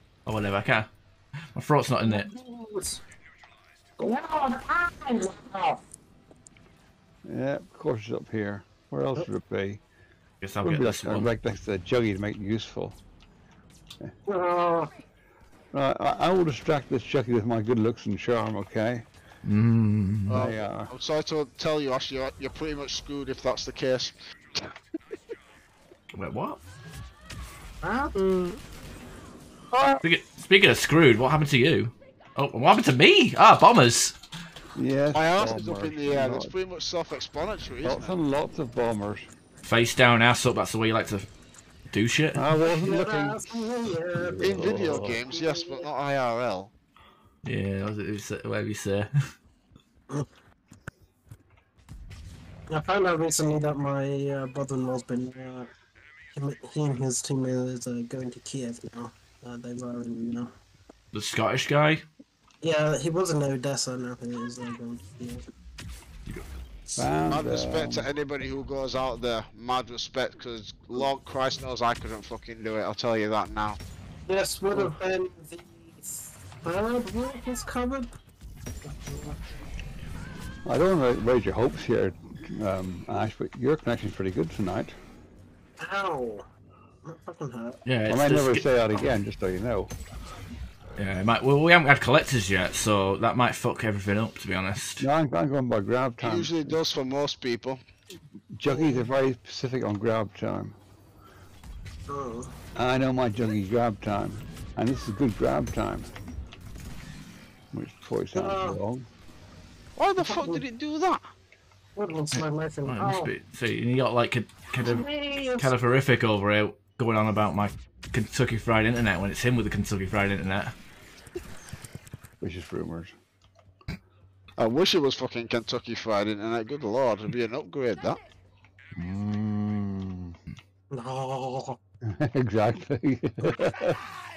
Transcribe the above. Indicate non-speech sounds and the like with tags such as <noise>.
Or whatever, I can't. My throat's not in it. Yeah, of course it's up here. Where else would it be? Guess I'll Would get be this like, one. right next to the juggy to make it useful. Oh, Right, I, I will distract this juggy with my good looks and charm, okay? Mm. Oh, They are. I'm sorry to tell you, Ash, you're, you're pretty much screwed if that's the case. Wait, what? ah, Speaking, speaking of screwed, what happened to you? Oh, what happened to me? Ah, bombers. Yes, My ass is up bombers. in the air. That's pretty much self-explanatory, isn't lots it? and lots of bombers. Face down, ass up. That's the way you like to do shit. I wasn't looking. In video games, yes, but not IRL. Yeah, whatever you say. I found out recently that my uh, brother-in-law's been. Uh, him, he and his teammates are going to Kiev now. Uh, they were in. Uh, The Scottish guy. yeah, he was in Odessa now. He is uh, going to Kiev. Found, Mad respect to anybody who goes out there. Mad respect, because Lord Christ knows I couldn't fucking do it. I'll tell you that now. This would have been the third week he's covered. I don't want to raise your hopes here, um, Ash, but your connection's pretty good tonight. Ow! That fucking hurt. Yeah, I it's might never sk- say that again, just so you know. Yeah, it might, well, we haven't had collectors yet, so that might fuck everything up. To be honest. No, I'm, I'm going by grab It time. usually does for most people. Juggies are very specific on grab time. Oh. I know my juggy grab time, and this is good grab time. Which probably sounds Oh. wrong. Why the fuck did it do that? What looks like my thing? Right, it must Oh. be. See, you got like a, kind of Please. kind of horrific over here going on about my Kentucky Fried Internet when it's him with the Kentucky Fried Internet. Which is rumours. I wish it was fucking Kentucky Fried Internet. Good lord, it'd be an upgrade that. Mm. No. <laughs> exactly.